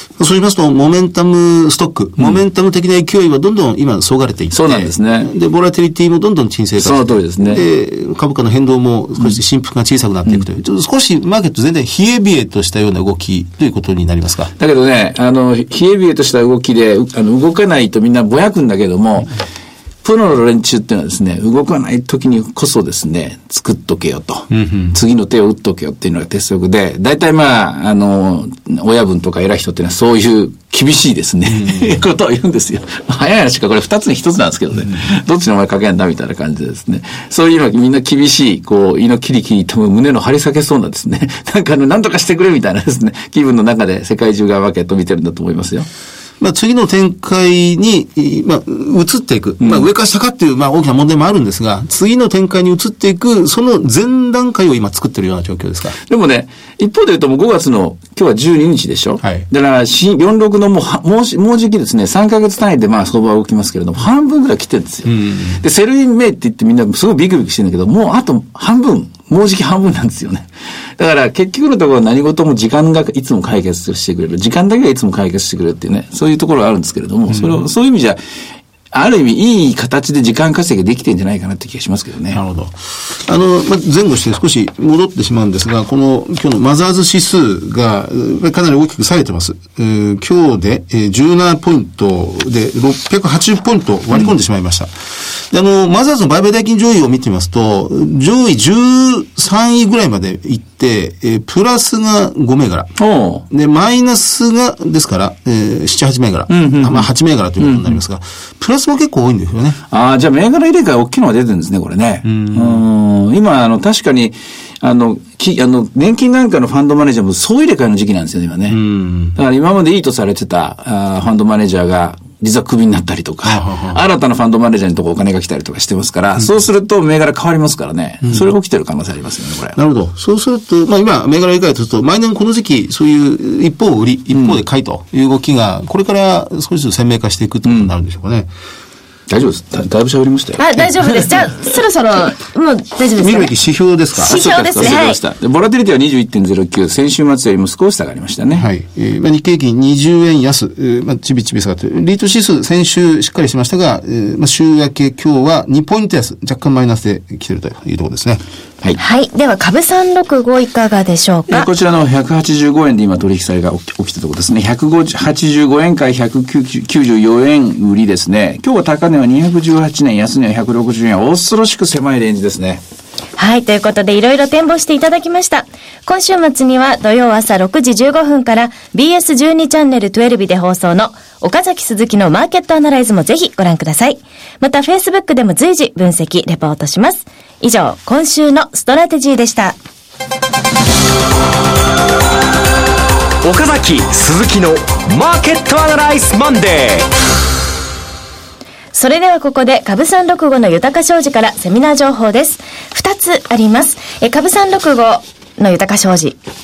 そうしますと、モメンタムストック、モメンタム的な勢いはどんどん今、そがれていって、そうなんですね。で、ボラティリティもどんどん沈静化して、その通りですね。で、株価の変動も少し振幅が小さくなっていくという、うん、ちょっと少しマーケット全体冷え冷えとしたような動きということになりますか？だけどね、あの、冷え冷えとした動きで、あの、動かないとみんなぼやくんだけども、うんプロの連中っていうのはですね、動かない時にこそですね、作っとけよと。うんうん、次の手を打っとけよっていうのが鉄則で、大体まあ、あの、親分とか偉い人っていうのはそういう厳しいですね、うん、ことを言うんですよ。早い話かこれ二つに一つなんですけどね、うん、どっちの前かけんだみたいな感じでですね、そういう今みんな厳しい、こう、胃のキリキリと胸の張り裂けそうなですね、なんかあの、なんとかしてくれみたいなですね、気分の中で世界中がマーケット見てるんだと思いますよ。まあ、次の展開に、まあ、移っていく。まあ、上か下かっていう、まあ、大きな問題もあるんですが、次の展開に移っていく、その前段階を今作ってるような状況ですか。でもね、一方で言うともう5月の、今日は12日でしょ。はい。だから、46のもう、もう、もうじきですね、3ヶ月単位でまあ、相場は動きますけれども、半分ぐらい来てるんですよ。で、セルインメイって言ってみんなすごいビクビクしてるんだけど、もうあと半分、もうじき半分なんですよね。だから結局のところ何事も時間がいつも解決してくれる。時間だけがいつも解決してくれるっていうね、そういうところがあるんですけれども、それを、そういう意味じゃ、ある意味いい形で時間稼ぎできてんじゃないかなって気がしますけどね。なるほど。あの、ま、前後して少し戻ってしまうんですが、この今日のマザーズ指数がかなり大きく下げてます。えー、今日で、えー、17ポイントで680ポイント割り込んでしまいました。うん、であの、マザーズの売買代金上位を見てみますと、上位13位ぐらいまで行って、えー、プラスが5銘柄。で、マイナスが、ですから、えー、7、8銘柄。うんうんうん、まあ、8銘柄ということになりますが、うんうん、プラススも結構多いんですよね。ああ、じゃあ銘柄入れ替え大きいのが出てるんですね、これね。うん。今、あの、確かに、あの、き、あの、年金なんかのファンドマネージャーも総入れ替えの時期なんですよ、今ね。うん。だから今までいいとされてた、あファンドマネージャーが、実はクビになったりとか、新たなファンドマネージャーのとこお金が来たりとかしてますから、うん、そうすると銘柄変わりますからね、うん、それが起きてる可能性ありますよね、これ。なるほど。そうすると、まあ今、銘柄理解とすると、毎年この時期、そういう一方売り、一方で買いという動きが、これから少しずつ鮮明化していくということになるんでしょうかね。うん大丈夫です。だだいぶ喋りましたよ。あ、大丈夫です。じゃあ、そろそろ、もう大丈夫です見るべき指標ですか？指標ですね。はい。ボラティリティは21.09、先週末よりも少し下がりましたね。はい。えー、まあ、日経平均20円安、えー、まあ、ちびちび下がって、リート指数先週しっかりしましたが、えー、まあ、週明け今日は2ポイント安、若干マイナスで来てるというところですね。はい。はい。では、株365いかがでしょうか、えー、こちらの185円で今取引されが起きたところですね。185円から194円売りですね。今日は高値は218年、安値は160円。恐ろしく狭いレンジですね。はい。ということで、いろいろ展望していただきました。今週末には土曜朝6時15分から BS12 チャンネル12で放送の岡崎鈴木のマーケットアナライズもぜひご覧ください。また、Facebook でも随時分析、レポートします。以上、今週のストラテジーでした。岡崎鈴木のマーケットアナライズマンデー。それではここで、株三六五の豊か商事からセミナー情報です。二つあります。え、株三六五の豊か商事。